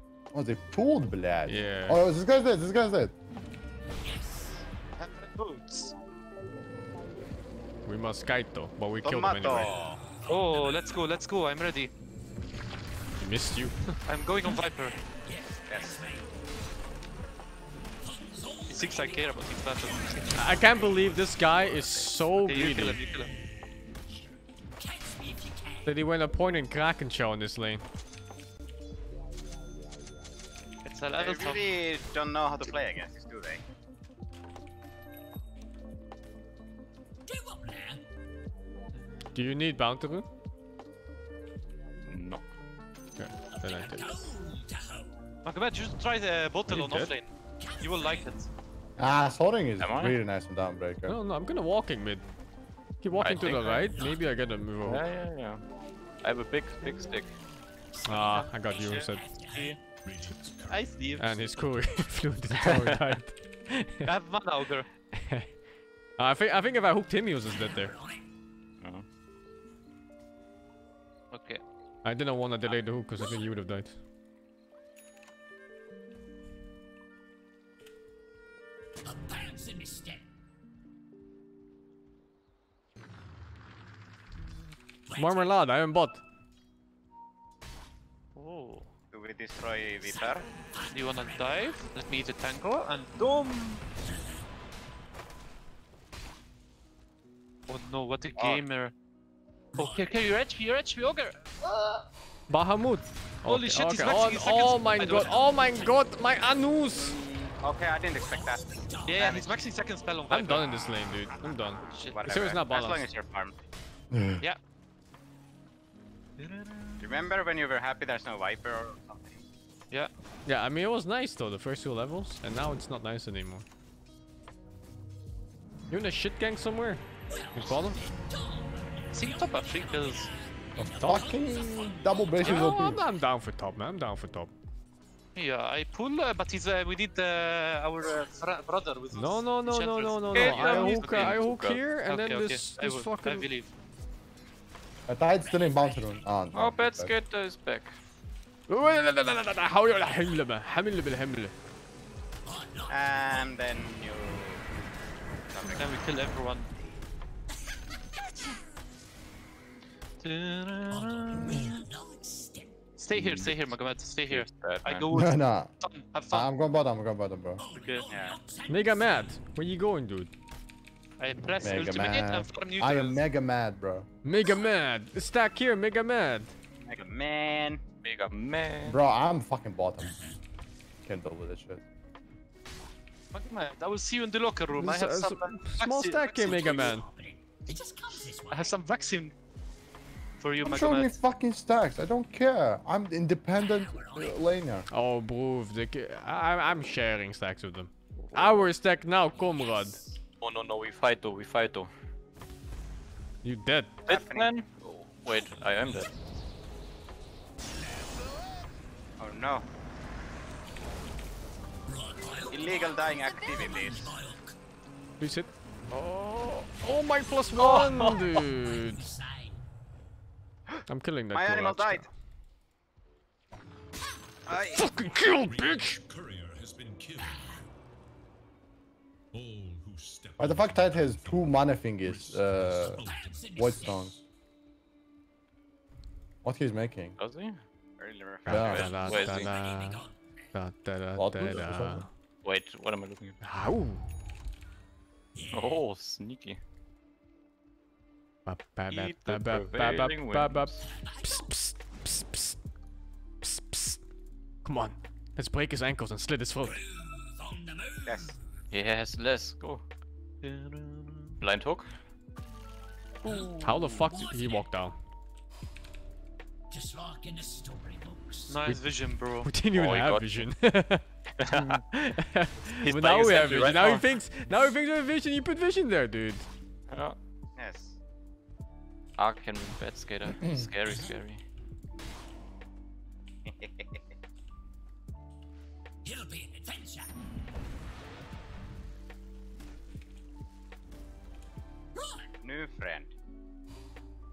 Oh, they pulled, bled. Yeah. Oh, this guy's dead, this guy's dead. Yes. Boots. We must kite though, but we Tomato. killed him anyway. Oh, let's go, let's go, I'm ready. He missed you. I'm going on Viper. Yes, yes. 6 I care about, he's better. I can't believe this guy is so okay, greedy. Him, him. That he went a point in Kraken Shell in this lane. It's a level They really top. don't know how to play against this, do they? Do you need Bounty Rune? No. Okay, then I take it. Macbeth, just try the bottle on offlane. You will like it. Ah, sorting is Am I? really nice on Dawnbreaker. No, no, I'm gonna walking mid. Keep walking to think the I- right, maybe I get a move over. Yeah, yeah, yeah. I have a big, big stick. Ah, I got you said. I Steve. And his courier flew into the tower and died. I have mana, ogre. I think I think if I hooked him, he was just dead there. No. Okay. I didn't want to delay the hook because I think you would have died. Marmalade, I am bot. Oh. Do we destroy Viper? Do you wanna dive? Let me eat a tango and boom! Oh no, what a ah. gamer. Oh, okay, okay, you're HP, you're HP, ogre! Bahamut. Holy Okay, shit, he's okay. maxing Oh, oh my god, oh my god, my anus! Okay, I didn't expect that. Yeah, yeah, he's maxing second spell on I'm done in this lane, dude. I'm done. Shit. Whatever. Serious not as long balanced. as you're farm. Yeah. Remember when you were happy there's no Viper or something? Yeah. Yeah, I mean, it was nice though, the first two levels, and now it's not nice anymore. You in a shit gang somewhere? You follow? See top actually, because Fucking double braces Oh, OP. I'm, I'm down for top, man. I'm down for top. yeah, I pull, uh, but he's uh, we need uh, our uh, brother with No, us, no, no, no, Enchantress. no, no, no. I hook. I hook here, and okay, then okay. this, I this will, I fucking. believe. I died still in bouncer rune. Oh, no. Hope it's good is back. and then you then we kill everyone Stay here, stay here, Magomed, stay here. I go with nah. Have fun. I'm going bottom, I'm going bottom, bro. Okay. Yeah. Mega mad. Where you going, dude? I press Mega ultimate mad. and farm I am mega mad, bro. Mega mad. Stack here, mega mad. Mega Man. Mega man. Bro, I'm fucking bottom. Can't deal with this shit. Mega man, I will see you in the locker room. I S- have s- some uh, small stack here, Mega. Man. It just comes this way. I have some vaccine for you, Show me Magomed. fucking stacks. I don't care. I'm independent uh, laner. Oh, bro. The, ki- I, I'm sharing stacks with them. Our stack now, comrade. Oh Oh, no no, we fight though, we fight though. You dead. Dead man? Oh, wait, I am dead. Oh no. Illegal dying activities. Who's it? Oh, oh my plus oh. one, dude. I'm killing that. My animal Koratska. died. I Fucking kill, bitch! Courier has been killed. All who step Why the fuck Tide has two mana fingers? Uh, Void Stones. What he's making? Does he? really Yeah. Da, da, Where is da, da. Da, da, da, da, da. Wait, what am I looking at? Ow. Oh, sneaky. Come on, let's break his ankles and slit his throat. Yes. Yes, let's go. Blind hook? How the fuck did he walk down? Just like in the storybooks. Nice vision, bro. We didn't even Oh, have vision. He's but now we have vision. right now he thinks. Now he thinks we have vision. You put vision there, dude. Yeah. Yes. Arcan bad skater. scary, scary. It'll be New friend.